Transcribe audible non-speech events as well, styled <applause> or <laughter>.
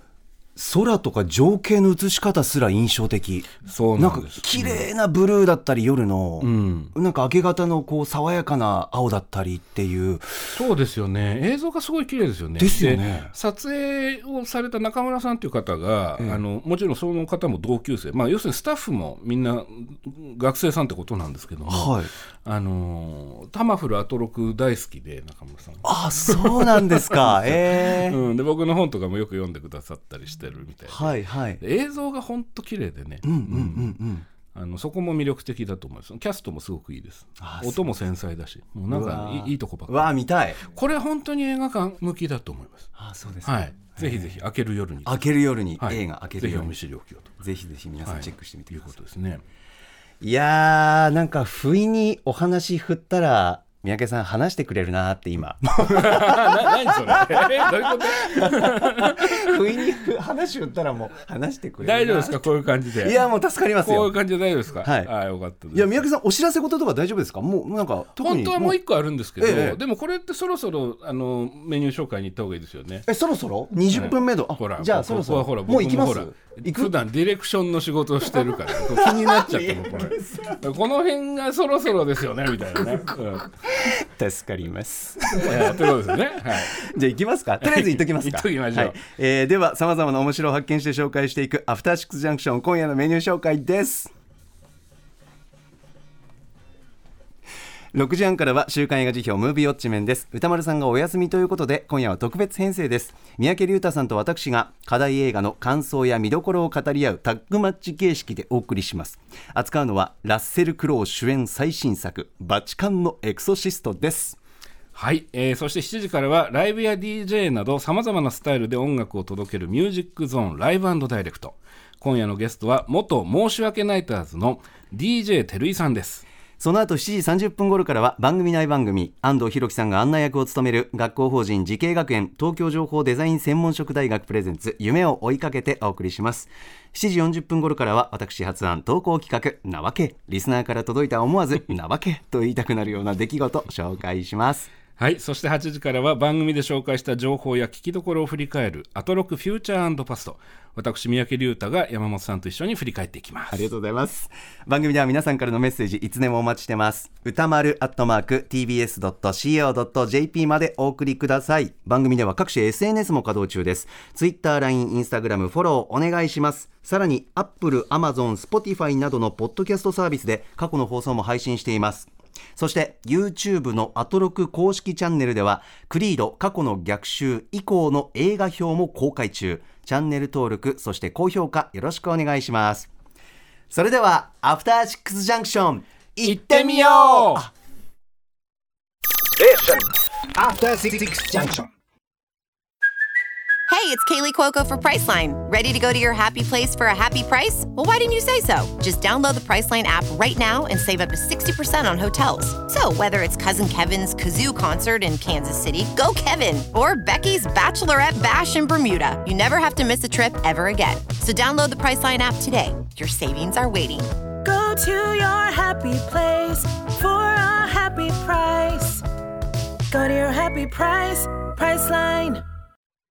空とか情景の映し方すら印象的。そうななんんかです。綺麗なブルーだったり夜の。うん、なんか明け方のこう爽やかな青だったりっていう、そうですよね映像がすごい綺麗ですよね。ですよねで撮影をされた中村さんという方が、あのもちろんその方も同級生、まあ、要するにスタッフもみんな学生さんってことなんですけども、はい、あのータマフルアトロク大好きで中村さんはあそうなんですか <laughs> ええうん、で僕の本とかもよく読んでくださったりしてるみたいな、はいはいで映像がほんと綺麗でね、うんうんうんうんあのそこも魅力的だと思いますキャストもすごくいいですあー音も繊細だしもうなんかいいいいとこばっうかわあ見たいりこれ本当に映画館向きだと思いますあそうではいぜひぜひ明ける夜に明ける夜に、はい映画明けるぜひ夜お見に知りおきをとぜひぜひ皆さんチェックしてみていうくださこい、とです <laughs> ねい、やーなんか不意にお話振ったら三宅さん話してくれるなーって <laughs> 今何それ <laughs> えどういうこと不意に話振ったらもう話してくれるな大丈夫ですかこういう感じでいやもう助かりますこういよう感じで大丈夫ですかはいあーよかったですいや三宅さんお知らせ事とか大丈夫ですかもうなんか特に本当はもう一個あるんですけど、ええでもこれってそろそろあのメニュー紹介に行った方がいいですよね。えそろそろ20分目の、ほら、あじゃあこそろそろここはほら、もう行きま僕すほら行普く段ディレクションの仕事をしてるから、こう気になっちゃってもこれ。 <laughs> この辺がそろそろですよねみたいなね。うん助かりますええということですよね。はい。 <laughs> じゃあ行きますか。とりあえず行っときますか。行っときましょうはいえーでは、さまざまな面白を発見して紹介していく、アフターシックスジャンクション、今夜のメニュー紹介です。6時半からは週刊映画辞表ムービーウォッチメンです歌丸さんがお休みということで今夜は特別編成です三宅龍太さんと私が課題映画の感想や見どころを語り合うタッグマッチ形式でお送りします扱うのはラッセル・クロウ主演最新作「バチカンのエクソシスト」ですはい、えーそして7時からはライブや DJ などさまざまなスタイルで音楽を届けるミュージックゾーンライブダイレクト今夜のゲストは元申し訳ナイターズの DJ 照井さんですその後7時30分頃からは番組内番組安藤弘樹さんが案内役を務める学校法人慈恵学園東京情報デザイン専門職大学プレゼンツ夢を追いかけてお送りします7時40分頃からは私発案投稿企画なわけリスナーから届いた思わずなわけと言いたくなるような出来事紹介しますはいそして8時からは番組で紹介した情報や聞きどころを振り返る「アトロクフューチャーパスト」私三宅龍太が山本さんと一緒に振り返っていきますありがとうございます。番組では皆さんからのメッセージいつでもお待ちしてます。歌丸アットマーク tbs.co.jp までお送りください。番組では各種 SNS も稼働中です。Twitter、LINE、Instagram フォローお願いします。さらに Apple、Amazon、Spotify などのポッドキャストサービスで過去の放送も配信しています。そして YouTube のアトロク公式チャンネルではクリード過去の逆襲以降の映画表も公開中チャンネル登録そして高評価よろしくお願いしますそれではアフターシックスジャンクション行ってみようう Hey, it's Kaylee Cuoco for Priceline. Ready to go to your happy place for a happy price? Well, why didn't you say so? Just download the Priceline app right now and save up to 60% on hotels. So, whether it's Cousin Kevin's Kazoo concert in Kansas City, go Kevin, or Becky's Bachelorette Bash in Bermuda, you never have to miss a trip ever again. So, download the Priceline app today. Your savings are waiting. Go to your happy place for a happy price. Go to your happy price, price line.